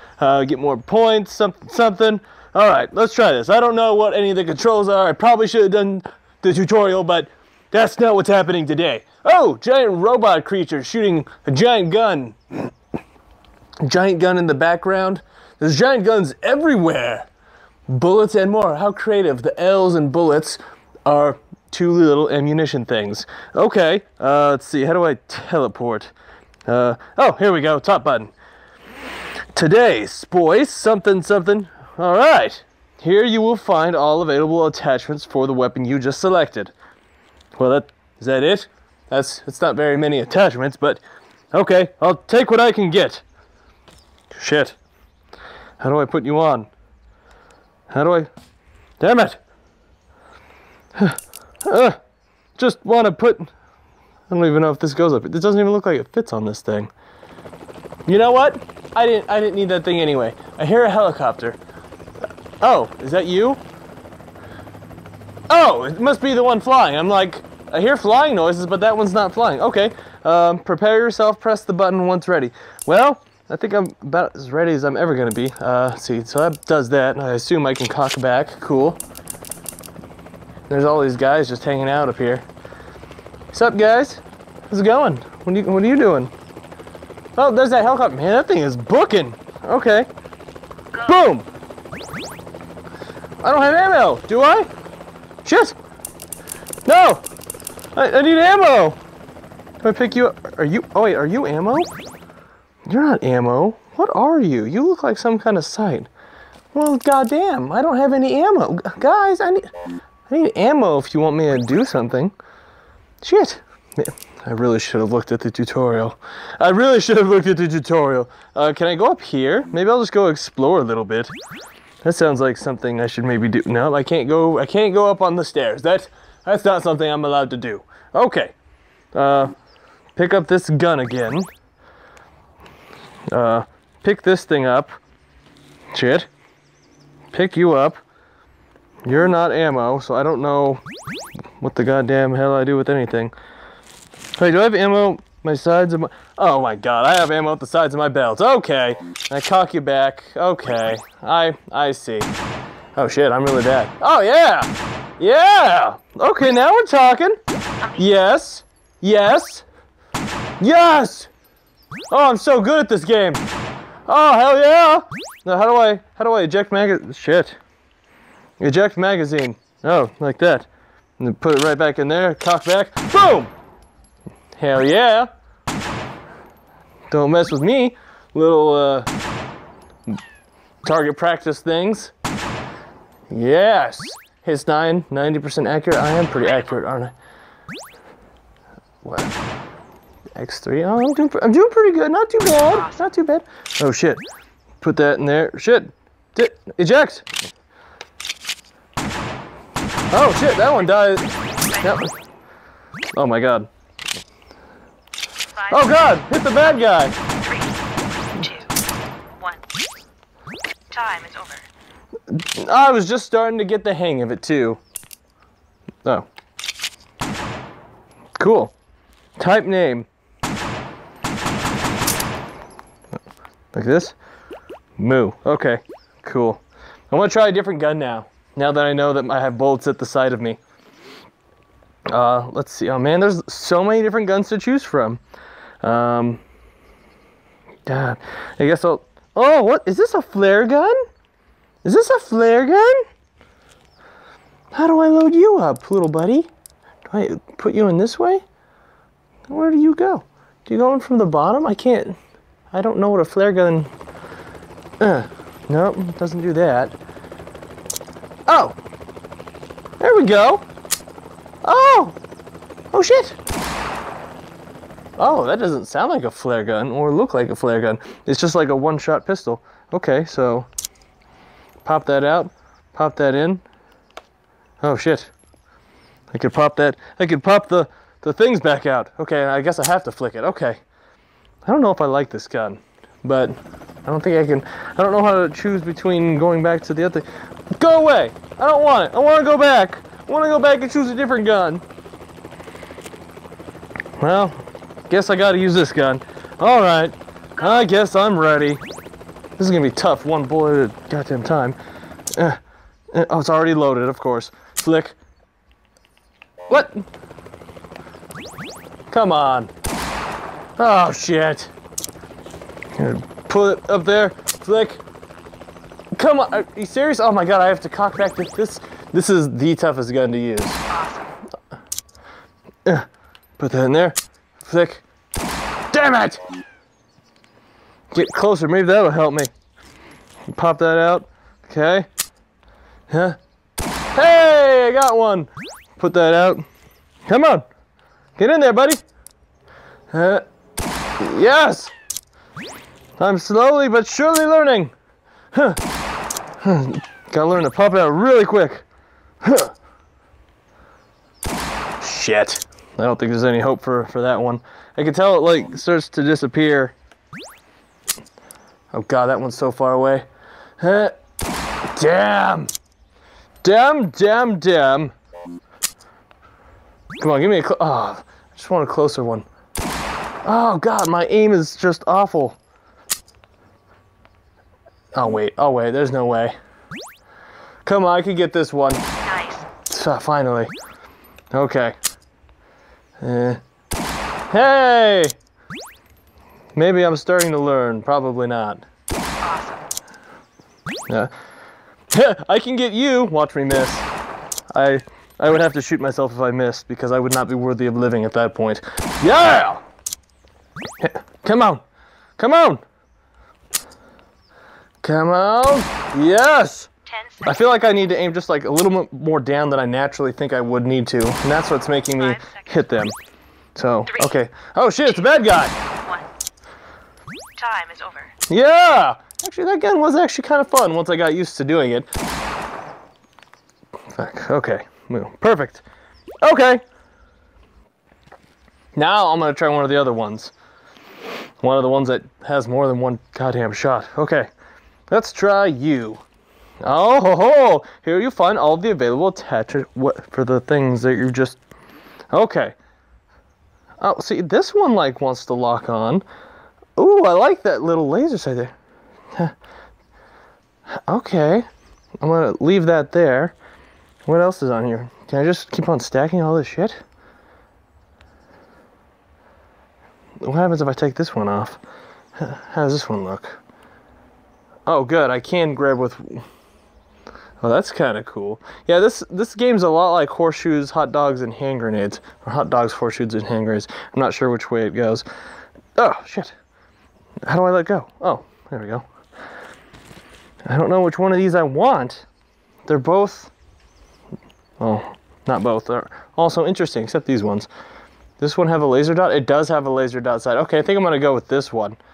uh, get more points, something, something. Alright, let's try this. I don't know what any of the controls are. I probably should have done the tutorial, but that's not what's happening today. Oh, giant robot creature shooting a giant gun. giant gun in the background. There's giant guns everywhere. Bullets and more. How creative. The L's and bullets are two little ammunition things. Okay, uh, let's see. How do I teleport? Uh, oh, here we go. Top button. Today's boys, something, something. All right. Here you will find all available attachments for the weapon you just selected. Well, that is that it? That's it's not very many attachments, but okay, I'll take what I can get. Shit. How do I put you on? How do I? Damn it! uh, just want to put. I don't even know if this goes up. It doesn't even look like it fits on this thing. You know what? I didn't. I didn't need that thing anyway. I hear a helicopter. Oh, is that you? Oh, it must be the one flying. I'm like, I hear flying noises, but that one's not flying. Okay, um, prepare yourself, press the button once ready. Well, I think I'm about as ready as I'm ever gonna be. Uh, see, so that does that. I assume I can cock back, cool. There's all these guys just hanging out up here. What's up, guys? How's it going? What are you, what are you doing? Oh, there's that helicopter. Man, that thing is booking. Okay. Boom! I don't have ammo, do I? Shit! I, I need ammo! Can I pick you up? Are you, oh wait, are you ammo? You're not ammo. What are you? You look like some kind of sight. Well, goddamn, I don't have any ammo. Guys, I need, I need ammo if you want me to do something. Shit. I really should have looked at the tutorial. I really should have looked at the tutorial. Uh, can I go up here? Maybe I'll just go explore a little bit. That sounds like something I should maybe do. No, I can't go. I can't go up on the stairs. That that's not something I'm allowed to do. Okay. Uh, pick up this gun again. Uh, pick this thing up. Shit. Pick you up. You're not ammo, so I don't know what the goddamn hell I do with anything. Hey, do I have ammo? My sides of my... Oh my god, I have ammo at the sides of my belt. Okay. I cock you back. Okay. I I see. Oh shit, I'm really bad. Oh yeah! Yeah! Okay, now we're talking. Yes. Yes. Yes! Oh, I'm so good at this game. Oh, hell yeah! Now, how do I, how do I eject mag... Shit. Eject magazine. Oh, like that. And put it right back in there, cock back. Boom! Hell yeah! Don't mess with me, little uh, target practice things. Yes! Hits 9, 90% accurate. I am pretty accurate, aren't I? What? X3. Oh, I'm doing, I'm doing pretty good. Not too bad. Not too bad. Oh, shit. Put that in there. Shit. Eject. Oh, shit. That one died. That one. Oh, my God. Oh, God. Hit the bad guy. Three, two, one. Time is over. I was just starting to get the hang of it, too. Oh. Cool. Type name. Like this? Moo. Okay, cool. I want to try a different gun now. Now that I know that I have bullets at the side of me. Uh, let's see. Oh man, there's so many different guns to choose from. Um, God, I guess I'll. Oh, what is this? A flare gun? Is this a flare gun? How do I load you up, little buddy? Do I put you in this way? Where do you go? Do you go in from the bottom? I can't. I don't know what a flare gun. Uh, nope, doesn't do that. Oh! There we go! Oh! Oh shit! Oh, that doesn't sound like a flare gun or look like a flare gun. It's just like a one-shot pistol. Okay, so pop that out, pop that in. Oh shit! I could pop that. I could pop the the thing's back out. Okay, I guess I have to flick it. Okay. I don't know if I like this gun, but I don't think I can. I don't know how to choose between going back to the other. Go away! I don't want it. I want to go back. I want to go back and choose a different gun. Well, guess I got to use this gun. All right. I guess I'm ready. This is gonna be tough. One bullet at a goddamn time. Uh, uh, oh, it's already loaded, of course. Flick. What? Come on. Oh shit. Put it up there. Flick. Come on. Are you serious? Oh my god, I have to cock back this. This, this is the toughest gun to use. Uh, put that in there. Flick. Damn it! Get closer. Maybe that'll help me. Pop that out. Okay. Huh? Hey, I got one. Put that out. Come on. Get in there, buddy. Uh, yes. I'm slowly but surely learning. Huh. Huh. Gotta learn to pop out really quick. Huh. Shit. I don't think there's any hope for, for that one. I can tell it like starts to disappear. Oh god, that one's so far away. Huh. Damn. Damn, damn, damn. Come on, give me a cl- oh, I just want a closer one. Oh god, my aim is just awful. Oh wait, oh wait, there's no way. Come on, I can get this one. Nice. Ah, finally. Okay. Uh, hey! Maybe I'm starting to learn. Probably not. Awesome. Yeah. I can get you. Watch me miss. I I would have to shoot myself if I missed because I would not be worthy of living at that point. Yeah! Come on. Come on. Come on. Yes! I feel like I need to aim just like a little bit more down than I naturally think I would need to. And that's what's making me hit them. So, okay. Oh shit, it's a bad guy. Time is over. Yeah! Actually, that gun was actually kind of fun once I got used to doing it. Fuck, okay. Perfect. Okay. Now I'm gonna try one of the other ones. One of the ones that has more than one goddamn shot. Okay. Let's try you. Oh ho ho! Here you find all the available attachments for the things that you just. Okay. Oh, see, this one like wants to lock on. Ooh, I like that little laser sight there. Okay. I'm gonna leave that there. What else is on here? Can I just keep on stacking all this shit? What happens if I take this one off? How does this one look? Oh, good. I can grab with. Oh, that's kind of cool. Yeah, this this game's a lot like horseshoes, hot dogs, and hand grenades, or hot dogs, horseshoes, and hand grenades. I'm not sure which way it goes. Oh shit! How do I let go? Oh, there we go. I don't know which one of these I want. They're both. Oh, not both. They're also interesting, except these ones. This one have a laser dot? It does have a laser dot side. Okay, I think I'm gonna go with this one.